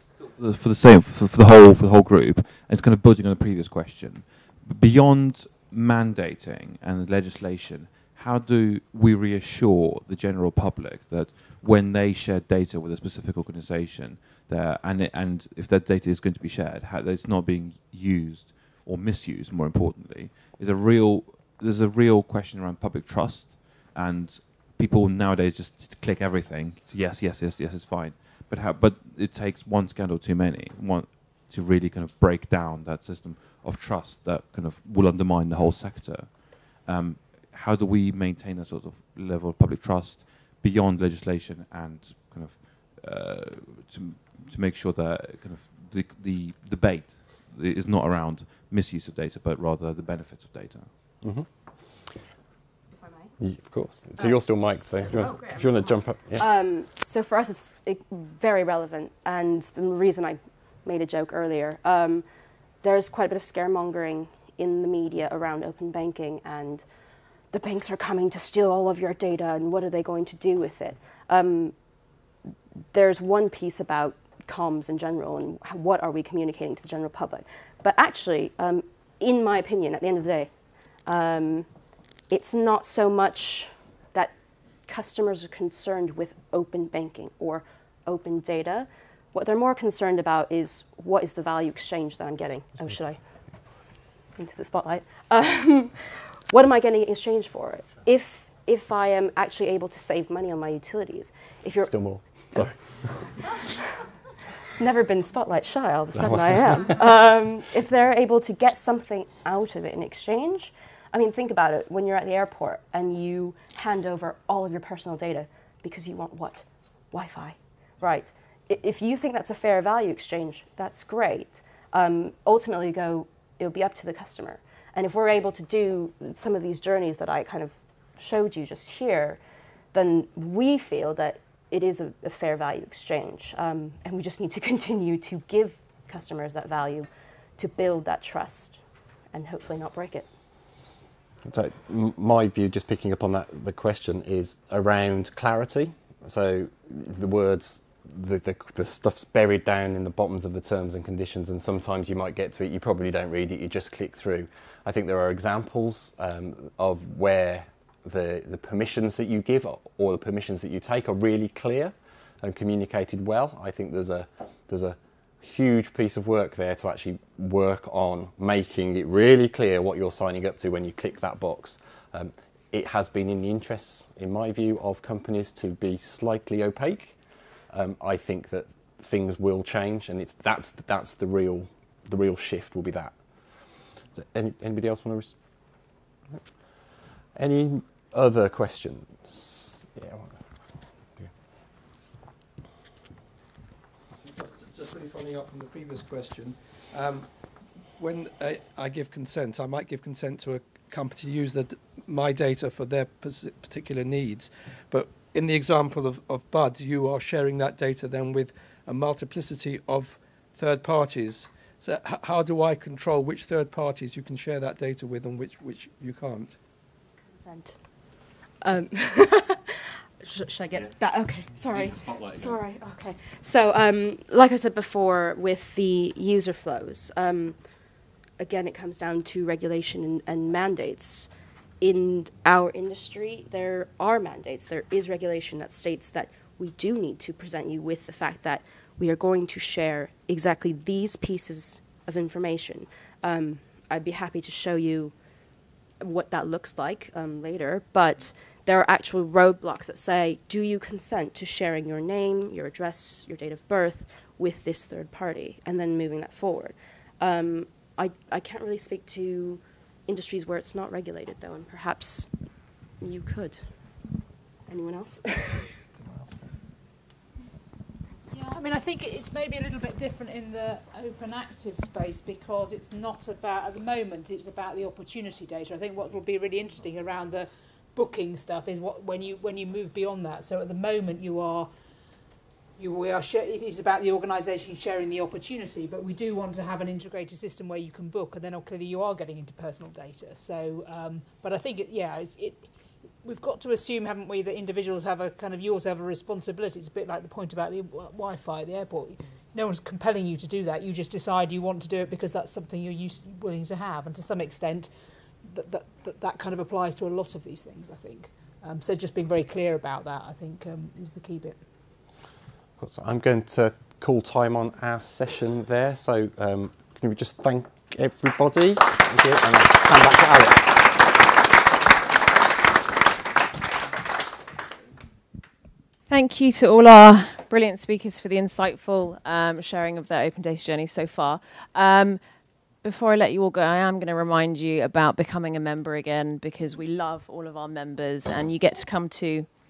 for the same for, for the whole for the whole group. And it's kind of building on the previous question. Beyond mandating and legislation, how do we reassure the general public that when they share data with a specific organisation, and it, and if that data is going to be shared, how that it's not being used or misused? More importantly, is a real there's a real question around public trust, and people nowadays just click everything. yes, yes, yes, yes, it's fine but how, but it takes one scandal too many one to really kind of break down that system of trust that kind of will undermine the whole sector. Um, how do we maintain a sort of level of public trust beyond legislation and kind of uh, to to make sure that kind of the the debate is not around misuse of data, but rather the benefits of data. Mm-hmm. Yeah, of course. So you're still mic'd, so if you, want, oh, want to jump up. Yeah. Um, so for us, it's it, very relevant. And the reason I made a joke earlier, um, there's quite a bit of scaremongering in the media around open banking and the banks are coming to steal all of your data and what are they going to do with it. Um, there's one piece about comms in general and what are we communicating to the general public. But actually, um, in my opinion, at the end of the day, um, it's not so much that customers are concerned with open banking or open data. What they're more concerned about is what is the value exchange that I'm getting? Oh, should I into the spotlight? Um, what am I getting in exchange for it? If if I am actually able to save money on my utilities, if you're still more, sorry. Never been spotlight shy. All of a sudden, I am. Um, if they're able to get something out of it in exchange, I mean, think about it. When you're at the airport and you hand over all of your personal data because you want what? Wi Fi. Right. If you think that's a fair value exchange, that's great. Um, ultimately, go, it'll be up to the customer. And if we're able to do some of these journeys that I kind of showed you just here, then we feel that it is a, a fair value exchange. Um, and we just need to continue to give customers that value to build that trust and hopefully not break it. So my view, just picking up on that, the question is around clarity. So the words, the, the, the stuff's buried down in the bottoms of the terms and conditions, and sometimes you might get to it, you probably don't read it, you just click through. I think there are examples um, of where the, the permissions that you give or the permissions that you take are really clear and communicated well. I think there's a there's a huge piece of work there to actually work on making it really clear what you're signing up to when you click that box. Um, it has been in the interests, in my view, of companies to be slightly opaque. Um, I think that things will change, and it's that's that's the real the real shift will be that. Any, anybody else want to? Any other questions? Yeah. Just really following up from the previous question, um, when I, I, give consent, I might give consent to a company to use the, my data for their particular needs. But in the example of, of Bud, you are sharing that data then with a multiplicity of third parties. So h- how do I control which third parties you can share that data with and which, which you can't? Consent. Um, sh- should I get back? Okay, sorry. Sorry, okay. So, um, like I said before, with the user flows, um, again, it comes down to regulation and, and mandates. In our industry, there are mandates. There is regulation that states that we do need to present you with the fact that we are going to share exactly these pieces of information. Um, I'd be happy to show you what that looks like um, later, but there are actual roadblocks that say, do you consent to sharing your name, your address, your date of birth with this third party, and then moving that forward. Um, I, I can't really speak to industries where it's not regulated, though, and perhaps you could. Anyone else? Yeah, I mean, I think it's maybe a little bit different in the OpenActive space because it's not about, at the moment, it's about the opportunity data. I think what will be really interesting around the booking stuff is what when you when you move beyond that. So at the moment, you are you, we are it is about the organisation sharing the opportunity, but we do want to have an integrated system where you can book, and then clearly you are getting into personal data. So, um, but I think it, yeah, it we've got to assume, haven't we, that individuals have a kind of you also have a responsibility. It's a bit like the point about the Wi-Fi at the airport. No one's compelling you to do that. You just decide you want to do it because that's something you're used, willing to have, and to some extent, that that, that, that kind of applies to a lot of these things. I think. Um, so just being very clear about that, I think, um, is the key bit. So I'm going to call time on our session there. So um, can we just thank everybody? Thank you, and I'll hand back to Alex. Thank you to all our brilliant speakers for the insightful um, sharing of their open data journey so far. Before I let you all go, I am going to remind you about becoming a member again because we love all of our members and you get to come to